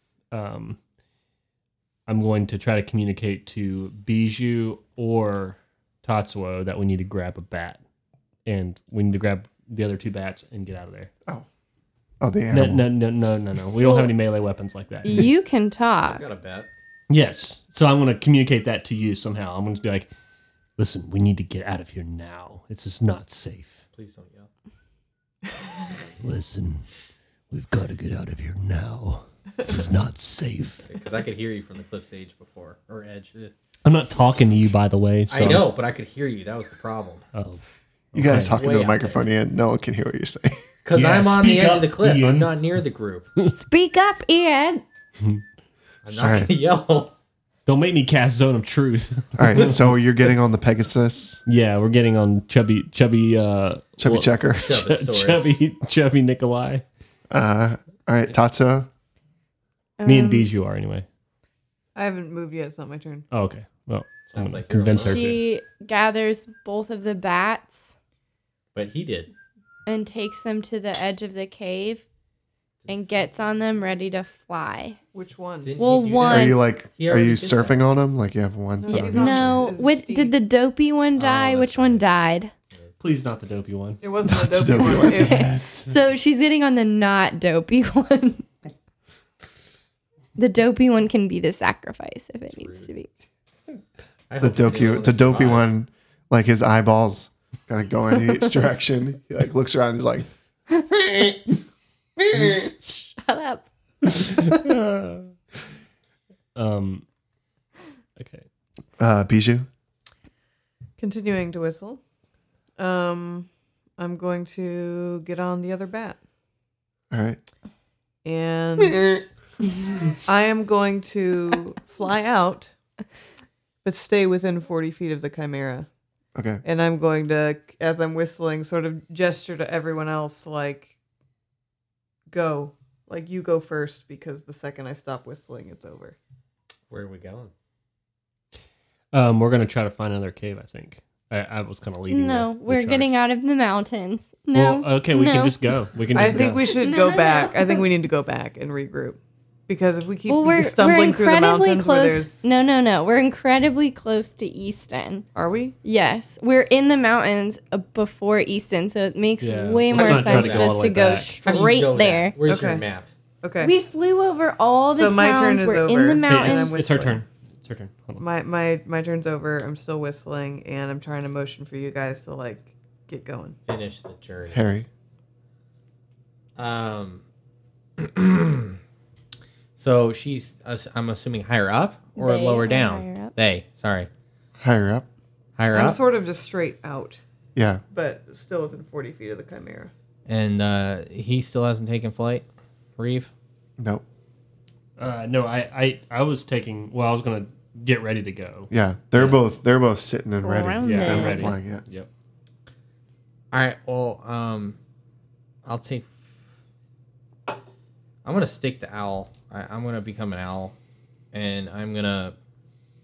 Um, I'm going to try to communicate to Bijou or Tatsuo that we need to grab a bat and we need to grab the other two bats and get out of there. oh, the No, animal. no, no, no, no, no. We don't have any melee weapons like that. You can talk. a bet. Yes. So I'm going to communicate that to you somehow. I'm going to be like, listen, we need to get out of here now. It's just not safe. Please don't yell. Listen, we've got to get out of here now. This is not safe. Because I could hear you from the cliff's edge before or edge. Ugh. I'm not talking to you, by the way. So, I know, but I could hear you. That was the problem. Oh. you gotta Okay. talk into Way the out microphone, and no one can hear what you're saying. Because Yeah, I'm on the speak edge up, of the cliff. Ian. I'm not near the group. Speak up, Ian. I'm Sorry. not gonna yell. Don't make me cast Zone of Truth. All right, so you're getting on the Pegasus, yeah, we're getting on chubby, chubby, uh, chubby well, checker. Chubasaurus. chubby, chubby Nikolai. Uh, all right, Tatsuo. me and Um, Bijou are anyway. I haven't moved yet. It's not my turn. Oh, okay. Well, I'm Sounds gonna like you're convince her. To, alone. She gathers both of the bats But he did. and takes them to the edge of the cave and gets on them ready to fly. Which one? Didn't Well, he do one- Are That? you like? He Are already you did surfing that. on him? Like you have one. No, foot he's on not- him? No, Is wait, Steve- did the dopey one die? Oh, that's Which one right. died? please, not the dopey one. It wasn't a the dopey dopey one. It- So she's getting on the not dopey one. the dopey one can be the sacrifice if it needs to be. the I hope he's only dopey, one the that dopey survives. one, like his eyeballs kind of go in each direction. He like looks around. He's like, Shut up. Um, okay. uh, Bijou. Continuing to whistle. Um, I'm going to get on the other bat, All right, Eh. and I am going to fly out, but stay within 40 feet of the chimera. okay. And I'm going to, as I'm whistling, sort of gesture to everyone else, like, go. Like, you go first, because the second I stop whistling, it's over. Where are we going? Um, we're gonna try to find another cave. I think I, I was kind of leading. No, we're getting out of the mountains. No. okay, we no. can just go. We can. I Just think go. we should No, go no, back. no. I think we need to go back and regroup. Because if we keep Well, we're, we're stumbling through the incredibly mountains, where there's- close. No, no, no. We're incredibly close to Easton. are we? Yes, we're in the mountains uh, before Easton, so it makes Yeah. way Let's more not try to sense go all just the way to back. go How do you straight go there. Where's Okay. your map? Okay. We flew over all the So my turn towns. is We're over. in the And Hey, mountains. it's, I'm it's her whistling. turn. It's her turn. Hold on. my my my turn's over. I'm still whistling, and I'm trying to motion for you guys to like get going. Finish the journey. Harry. Um. so she's, ass- I'm assuming, higher up or They lower are down. higher up. They, sorry, Higher up. higher I'm up. sort of just straight out, Yeah. but still within 40 feet of the chimera. and uh, he still hasn't taken flight. Reeve. Nope. Uh, no, I, I, I was taking. Well, I was gonna get ready to go. Yeah. They're both. They're both sitting and ready. Grounded. Yeah, I'm Yeah. ready. Flying. Yeah. Yep. All right. Well, um, I'll take. I'm gonna stick to owl. I, I'm gonna become an owl, and I'm gonna